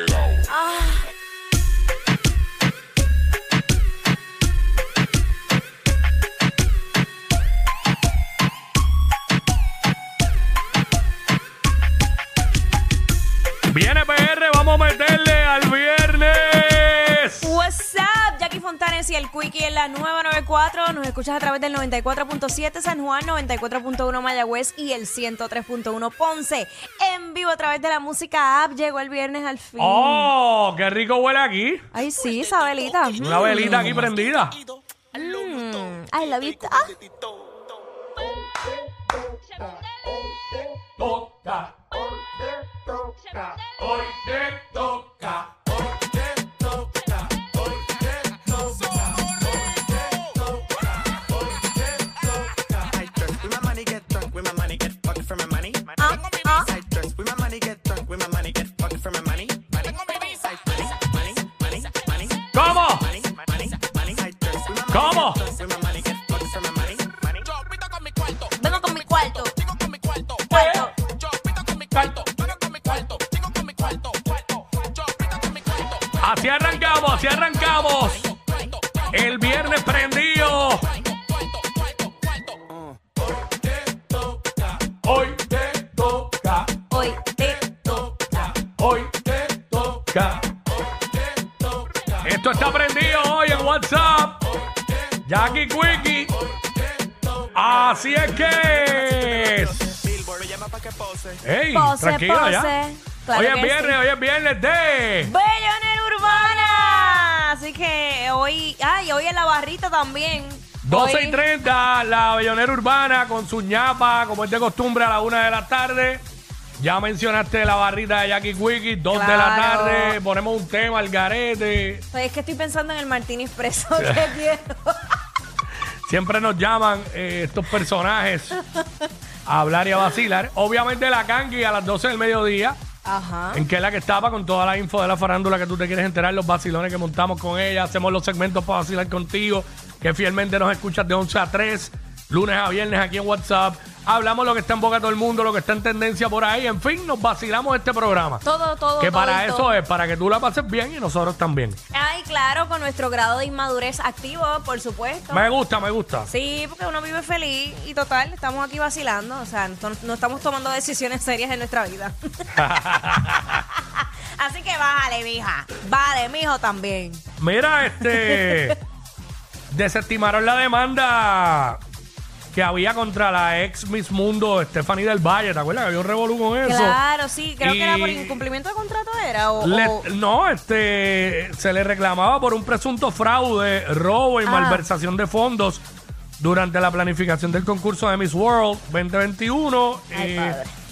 Viene PR, vamos a meterle al viernes. What's up, Jackie Fontanes y el Quickie en la nueva 94. Nos escuchas a través del 94.7 San Juan, 94.1 Mayagüez y el 103.1 Ponce. En vivo a través de la música app. Llegó el viernes al fin. Oh, qué rico huele aquí. Ay, sí, Isabelita. Mm, Una velita aquí prendida. I love you. Ah, I dress with my money, get drunk with my money, get fucked for my money. ah, ah. I dress with my money, get drunk with my money, get fucked for my money. Money, money, money, money, money, ¿Cómo? money, money, money. I dress with my money, ¿Cómo? dress with my money, get fucked for my money. Money, Ah, Vengo con mi cuarto. Cuarto. Así arrancamos, así arrancamos. El viernes prendido. Hoy te toca, Hoy te toca. hoy te toca. Esto está prendido hoy en WhatsApp. Jackie Quickie. Así es que. es. Billboard me llama pa' que pose. ¡Ey! Pose, tranquila pose. ya. Claro hoy que es viernes, sí. hoy es viernes de. Bellonera Urbana. Así que hoy, ay, hoy en la barrita también. 12 y Hoy- 30, la Bellonera Urbana con su ñapa, como es de costumbre, a la 1 de la tarde. Ya mencionaste la barrita de Jackie Quickie, 2 de la Claro. tarde, ponemos un tema al garete. Pues es que estoy pensando en el Martínez preso que quiero. Siempre nos llaman eh, estos personajes a hablar y a vacilar. Obviamente la Kangi a las 12 del mediodía, Ajá. en que es la que estaba con toda la info de la farándula que tú te quieres enterar, los vacilones que montamos con ella, hacemos los segmentos para vacilar contigo, que fielmente nos escuchas de 11 a 3, lunes a viernes aquí en WhatsApp. Hablamos lo que está en boca de todo el mundo, lo que está en tendencia por ahí. En fin, nos vacilamos este programa. Todo, todo. que todo para y eso todo. es, para que tú la pases bien y nosotros también. Ay, claro, con nuestro grado de inmadurez activo, por supuesto. Me gusta, me gusta. Sí, porque uno vive feliz y total, estamos aquí vacilando. O sea, no, no estamos tomando decisiones serias en nuestra vida. Así que bájale, mija. Vale, mijo también. Mira, este. desestimaron la demanda que había contra la ex Miss Mundo, Stephanie del Valle. ¿Te acuerdas que había un revolú con eso? Claro, sí. Creo Y- que era por incumplimiento de contrato, ¿era? O, Le- o- no, este. Se le reclamaba por un presunto fraude, robo y Ah. malversación de fondos durante la planificación del concurso de Miss World 2021. Ay, Eh, padre.